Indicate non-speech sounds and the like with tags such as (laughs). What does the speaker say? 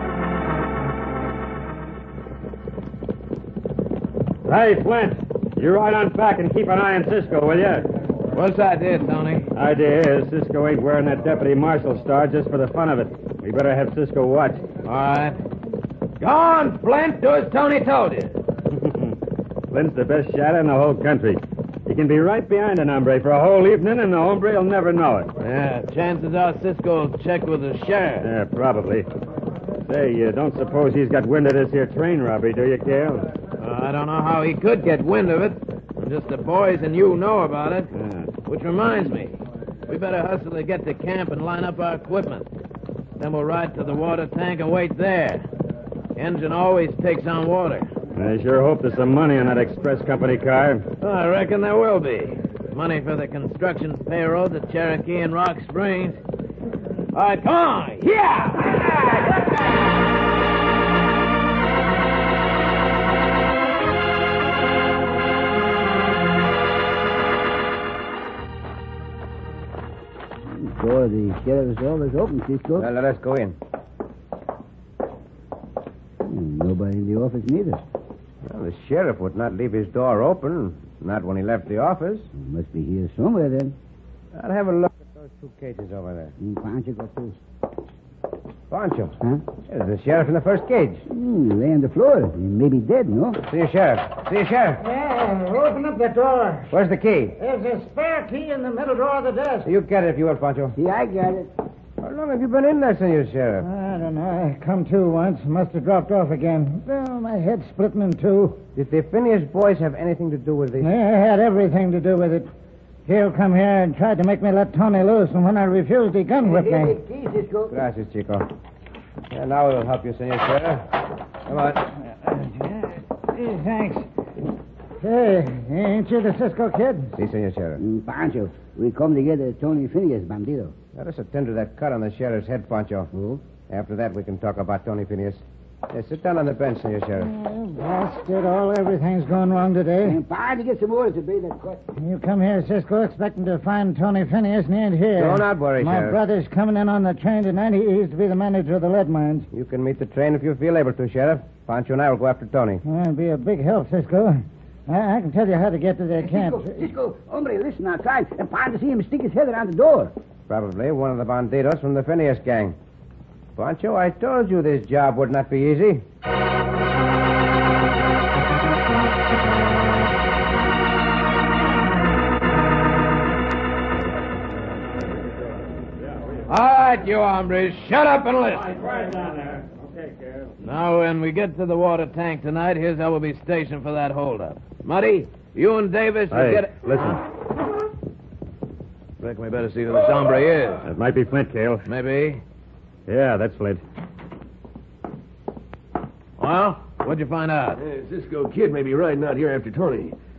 Hey, Flint, you ride on back and keep an eye on Cisco, will you? What's the idea, Tony? Idea is Cisco ain't wearing that deputy marshal star just for the fun of it. We better have Cisco watched. All right. Go on, Flint. Do as Tony told you. Flint's the best shot in the whole country. He can be right behind an hombre for a whole evening, and the hombre will never know it. Yeah, chances are Cisco will check with the sheriff. Yeah, probably. Say, you don't suppose he's got wind of this here train robbery, do you, Cale? Uh, I don't know how he could get wind of it. Just the boys and you know about it. Yeah. Which reminds me, we better hustle to get to camp and line up our equipment. Then we'll ride to the water tank and wait there. Engine always takes on water. I sure hope there's some money on that express company car. Oh, I reckon there will be. Money for the construction payroll to Cherokee and Rock Springs. All right, come on. Yeah! Door the sheriff's always open, Cisco. Well, let us go in. And nobody in the office neither. Well, the sheriff would not leave his door open, not when he left the office. Must be here somewhere then. I'll have a look at those two cages over there. Mm, Pancho got those. Pancho, Huh? there's the sheriff in the first cage. Mm, lay on the floor. He may be dead, no? See you, sheriff. See you, sheriff. open up the door. Where's the key? There's a spare key in the middle drawer of the desk. You get it if you will, Pancho. See, I got it. How long have you been in there, Senor Sheriff? I don't know. I come to once. Must have dropped off again. Well, my head's splitting in two. Did the Phineas boys have anything to do with this? Yeah, I had everything to do with it. He'll come here and tried to make me let Tony loose, and when I refused, he gun whipped me. Key, Cisco. (laughs) Gracias, Chico. Yeah, now we'll help you, Senor Sheriff. Come on. Hey, thanks. Hey, ain't you the Cisco kid? See, Senor Sheriff. Mm, Pancho, we come together, Tony Phineas, bandido. Let us attend to that cut on the sheriff's head, Pancho. Who? After that, we can talk about Tony Phineas. Yeah, sit down on the bench, Senor Sheriff. Oh, bastard, all everything's going wrong today. And Pancho get some orders to be that cut. You come here, Cisco, expecting to find Tony Phineas, and he ain't here. Don't not worry, My Sheriff. brother's coming in on the train tonight. He used to be the manager of the lead mines. You can meet the train if you feel able to, Sheriff. Pancho and I will go after Tony. That'd be a big help, Cisco. I, I can tell you how to get to their camp. Cisco, Cisco, hombre, listen outside. And Pancho see him stick his head around the door. Probably one of the bandidos from the Phineas gang. Pancho, I told you this job would not be easy. All right, you hombres, shut up and listen. Right down there. Okay, Cale. Now, when we get to the water tank tonight, here's how we'll be stationed for that holdup. Muddy, you and Davis, you Hey, get it. listen. Reckon we better see who this hombre is. That might be Flint, Cale. Maybe. Yeah, that's Flint. Well, what'd you find out? Hey, Cisco Kid may be riding out here after Tony.